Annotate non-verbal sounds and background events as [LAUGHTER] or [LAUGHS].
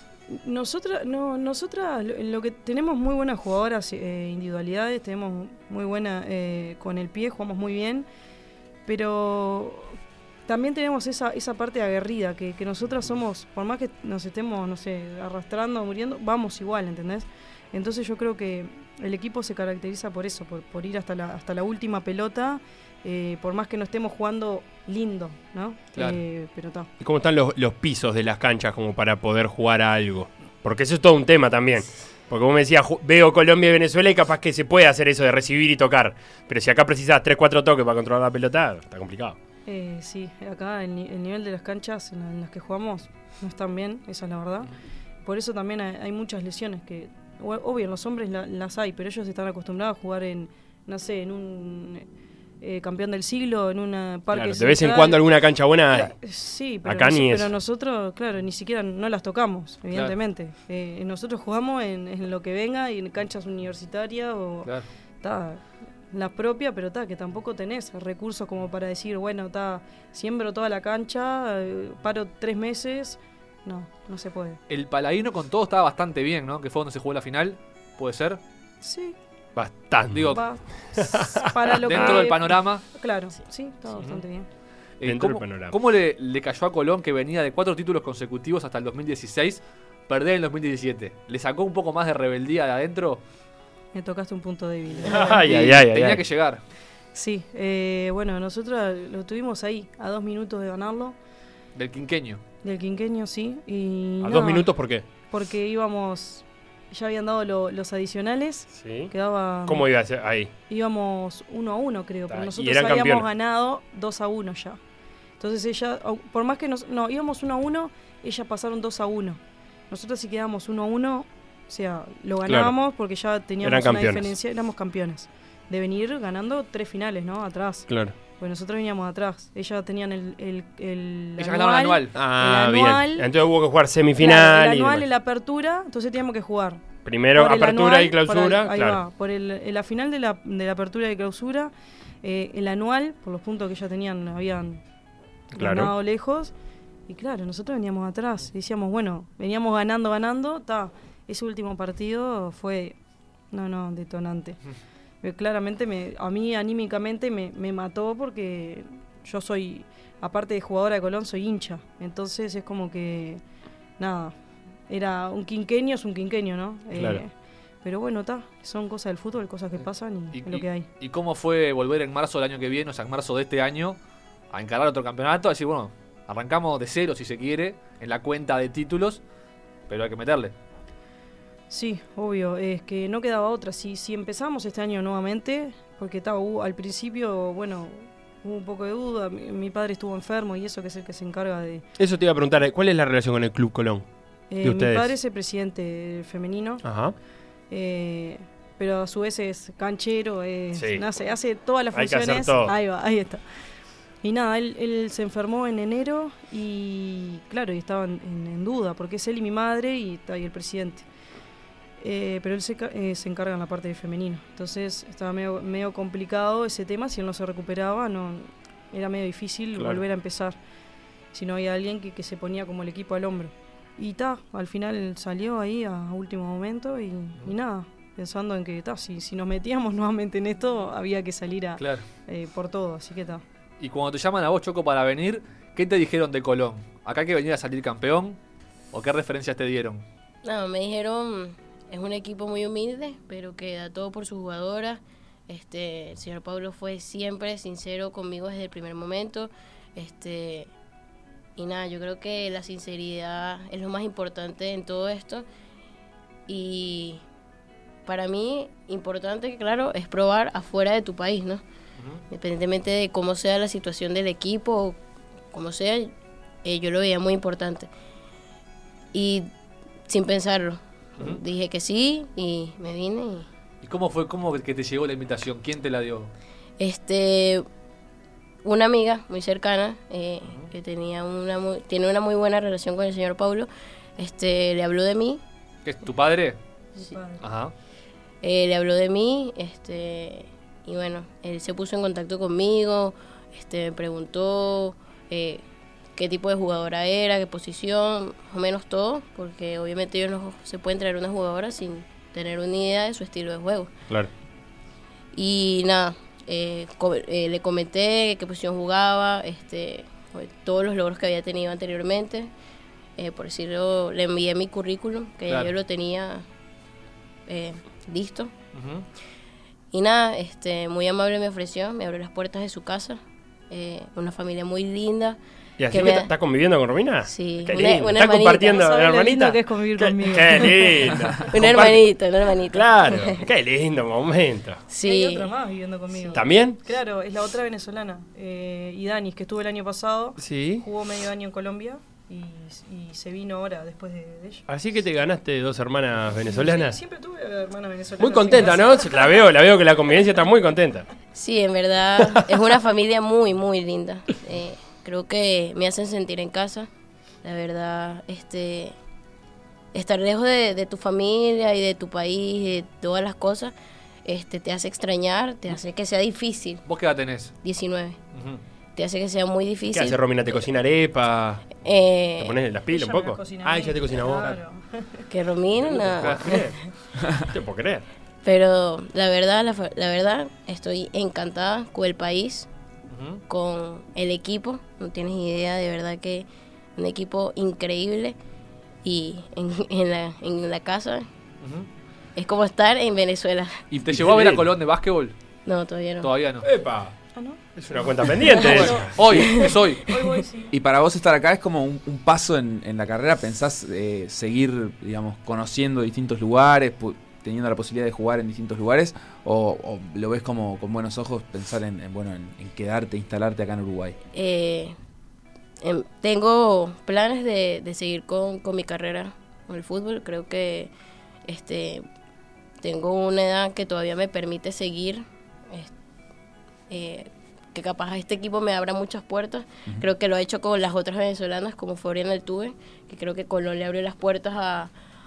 Nosotras, no, nosotras lo, lo que tenemos muy buenas jugadoras, eh, individualidades, tenemos muy buena eh, con el pie, jugamos muy bien, pero también tenemos esa, esa parte aguerrida, que, que nosotras somos, por más que nos estemos, no sé, arrastrando, muriendo, vamos igual, ¿entendés? Entonces yo creo que el equipo se caracteriza por eso, por, por ir hasta la, hasta la última pelota, eh, por más que no estemos jugando lindo, ¿no? Claro. Eh, pero está. ¿Y ¿Cómo están los, los pisos de las canchas como para poder jugar a algo? Porque eso es todo un tema también. Porque vos me decías, ju- veo Colombia y Venezuela y capaz que se puede hacer eso de recibir y tocar. Pero si acá precisas 3-4 toques para controlar la pelota, está complicado. Eh, sí, acá el, ni- el nivel de las canchas en, la- en las que jugamos no están bien, esa es la verdad. Por eso también hay, hay muchas lesiones que, o- obvio, en los hombres la- las hay, pero ellos están acostumbrados a jugar en, no sé, en un eh, campeón del siglo, en una parque. Claro, de vez en central. cuando alguna cancha buena. hay. Cla- Sí, pero, Acá nos- ni pero eso. nosotros, claro, ni siquiera no las tocamos, evidentemente. Eh, nosotros jugamos en, en lo que venga y en canchas universitarias o Claro. ta, la propia, pero ta, que tampoco tenés recursos como para decir, bueno, ta, siembro toda la cancha, eh, paro tres meses. No, no se puede. El Paladino con todo estaba bastante bien, ¿no? Que fue donde se jugó la final, puede ser. Sí, Bastante. Digo, va. s- para lo dentro que- del panorama. Claro, sí, está bastante bien. eh, Dentro del ¿cómo, panorama. cómo le, le cayó a Colón, que venía de cuatro títulos consecutivos hasta el 2016, perder en 2017? ¿Le sacó un poco más de rebeldía de adentro? Me tocaste un punto débil. [LAUGHS] Ay, Y ay, ay, ay, tenía ay. que llegar. Sí, eh, bueno, nosotros lo tuvimos ahí, a dos minutos de ganarlo. Del quinqueño. Del quinqueño, sí. Y ¿A nada, dos minutos por qué? Porque íbamos. Ya habían dado lo- los adicionales. Sí. Quedaba. ¿Cómo iba a ser ahí? Íbamos 1 a 1, creo. Ta, Pero y nosotros eran habíamos campeones. ganado 2 a 1 ya. Entonces ella. au- Por más que nos. No, íbamos 1 a 1, ellas pasaron 2 a 1. Nosotros si quedábamos 1 a 1, o sea, lo ganábamos porque ya teníamos Eran una campeones. diferencia. Éramos campeones. De venir ganando tres finales, ¿no? Atrás. Claro. Pues nosotros veníamos atrás. Ellas tenían el. el, el Ellas ganaron anual. Ah, El bien. anual. Entonces hubo que jugar semifinal. Claro, el y anual, demás. la apertura, entonces teníamos que jugar. Primero Por el apertura anual, y clausura. por el- ahí claro. va, por el- en la final de la, de la apertura y clausura, eh, el anual, por los puntos que ya tenían, habían Claro. ganado lejos. Y claro, nosotros veníamos atrás. y Decíamos, bueno, veníamos ganando, ganando. Ta, ese último partido fue, no, no, detonante. Eh, Claramente, me, a mí anímicamente me, me mató porque yo soy, aparte de jugadora de Colón, soy hincha. Entonces es como que, nada, era un quinquenio, es un quinquenio, ¿no? Eh, Claro. Eh, pero bueno, está, son cosas del fútbol, cosas que pasan y, ¿Y, es lo y- que hay. y cómo fue volver en marzo del año que viene, o sea, en marzo de este año, a encarar otro campeonato? A decir, bueno, arrancamos de cero si se quiere, en la cuenta de títulos, pero hay que meterle. Sí, obvio, es que no quedaba otra. Si, si empezamos este año nuevamente, porque ta, hubo- al principio, bueno, hubo un poco de duda, mi, mi padre estuvo enfermo y eso que es el que se encarga de... Eso te iba a preguntar, eh, ¿cuál es la relación con el Club Colón? Eh, ¿De mi ustedes? padre es el presidente eh, femenino, Ajá. eh, pero a su vez es canchero, es- Sí. nace- hace todas las Hay que hacer funciones. todo. Ahí va, ahí está. Y nada, él, él se enfermó en enero y claro, y estaban en, en duda, porque es él y mi madre y, está ahí el presidente. Eh, pero él se, ca- eh, se encarga en la parte de femenino. Entonces estaba medio, medio complicado ese tema, si él no se recuperaba, no era medio difícil Claro. volver a empezar. Si no había alguien que, que se ponía como el equipo al hombro. Y ta, al final salió ahí a último momento y, y nada, pensando en que ta, si, si nos metíamos [LAUGHS] nuevamente en esto, había que salir a, Claro. eh, por todo, así que ta. Y cuando te llaman a vos, Choco, para venir, ¿qué te dijeron de Colón? ¿Acá hay que venir a salir campeón? ¿O qué referencias te dieron? No, me dijeron, es un equipo muy humilde, pero que da todo por sus jugadoras. Este, el señor Pablo fue siempre sincero conmigo desde el primer momento. Este, y nada, yo creo que la sinceridad es lo más importante en todo esto. Y para mí, importante, claro, es probar afuera de tu país, ¿no? Independientemente de cómo sea la situación del equipo, o como sea, eh, yo lo veía muy importante. Y sin pensarlo. Dije que sí y me vine y ¿Y cómo fue cómo que te llegó la invitación? ¿Quién te la dio? este una amiga muy cercana eh, que tenía una muy- tiene una muy buena relación con el señor Paulo, este le habló de mí, ¿Qué es tu padre? Sí. Padre. Ajá. eh, le habló de mí, este y bueno, él se puso en contacto conmigo, este me preguntó eh, qué tipo de jugadora era, qué posición, más o menos todo, porque obviamente ellos no se pueden traer una jugadora sin tener una idea de su estilo de juego. Claro. Y nada, eh, co- eh, le comenté qué posición jugaba, este, todos los logros que había tenido anteriormente. Eh, por decirlo, le envié mi currículum, que ya Claro. yo lo tenía eh, listo. Ujú. Y nada, este, muy amable me ofreció, me abrió las puertas de su casa. eh, una familia muy linda. ¿Y así que que me- estás conviviendo con Romina? Sí, Qué una- lindo. una ¿Estás hermanita. compartiendo No sabe una lo hermanita? lindo que es convivir qué, conmigo. qué [LAUGHS] lindo. Una Comparte- hermanita, una hermanita. Claro, qué lindo momento. Sí. Hay otra más viviendo conmigo. ¿También? Claro, es la otra venezolana, eh, Idanis, que estuvo el año pasado, Sí. jugó medio año en Colombia y, y se vino ahora después de, de ella. Así que te ganaste dos hermanas venezolanas. Sí, siempre tuve hermanas venezolanas. Muy contenta, ¿no? [LAUGHS] La veo, la veo que la convivencia está muy contenta. Sí, en verdad es una [LAUGHS] familia muy, muy linda. Eh, creo que me hacen sentir en casa. La verdad, este, estar lejos de, de tu familia y de tu país y de todas las cosas, este, te hace extrañar, te hace que sea difícil. ¿Vos qué edad tenés? 19. Ujú. Te hace que sea muy ¿Qué difícil. hace Romina? ¿Te Eh, cocina arepa? Eh, ¿Te pones las pilas un poco? Ah, ella te cocina vos. Claro. [LAUGHS] que Romina, ¿Te puedo [LAUGHS] nada. creer? ¿Te puedo creer? Pero la verdad, la, fa- la verdad, estoy encantada con el país, Ujú. con el equipo. No tienes idea, de verdad que un equipo increíble. Y en, [LAUGHS] en la, en la casa es como estar en Venezuela. [LAUGHS] ¿Y te y llevó a qué ver a bien. Colón de básquetbol? No, todavía no. Todavía no. ¡Epa! Ah, ¿no? Es una cuenta [LAUGHS] pendiente. ¿Este esa. Hoy, es hoy. Hoy voy, sí. Y para vos estar acá es como un, un paso en, en la carrera, pensás eh, seguir, digamos, conociendo distintos lugares, pu- teniendo la posibilidad de jugar en distintos lugares, o, o lo ves como con buenos ojos pensar en, en, bueno, en, en quedarte, instalarte acá en Uruguay. Eh, em, tengo planes de, de seguir con, con mi carrera con el fútbol. Creo que este tengo una edad que todavía me permite seguir. es- eh, que capaz este equipo me abra muchas puertas. Creo que lo ha hecho con las otras venezolanas, como Florian Altuve, que creo que Colón le abrió las puertas a,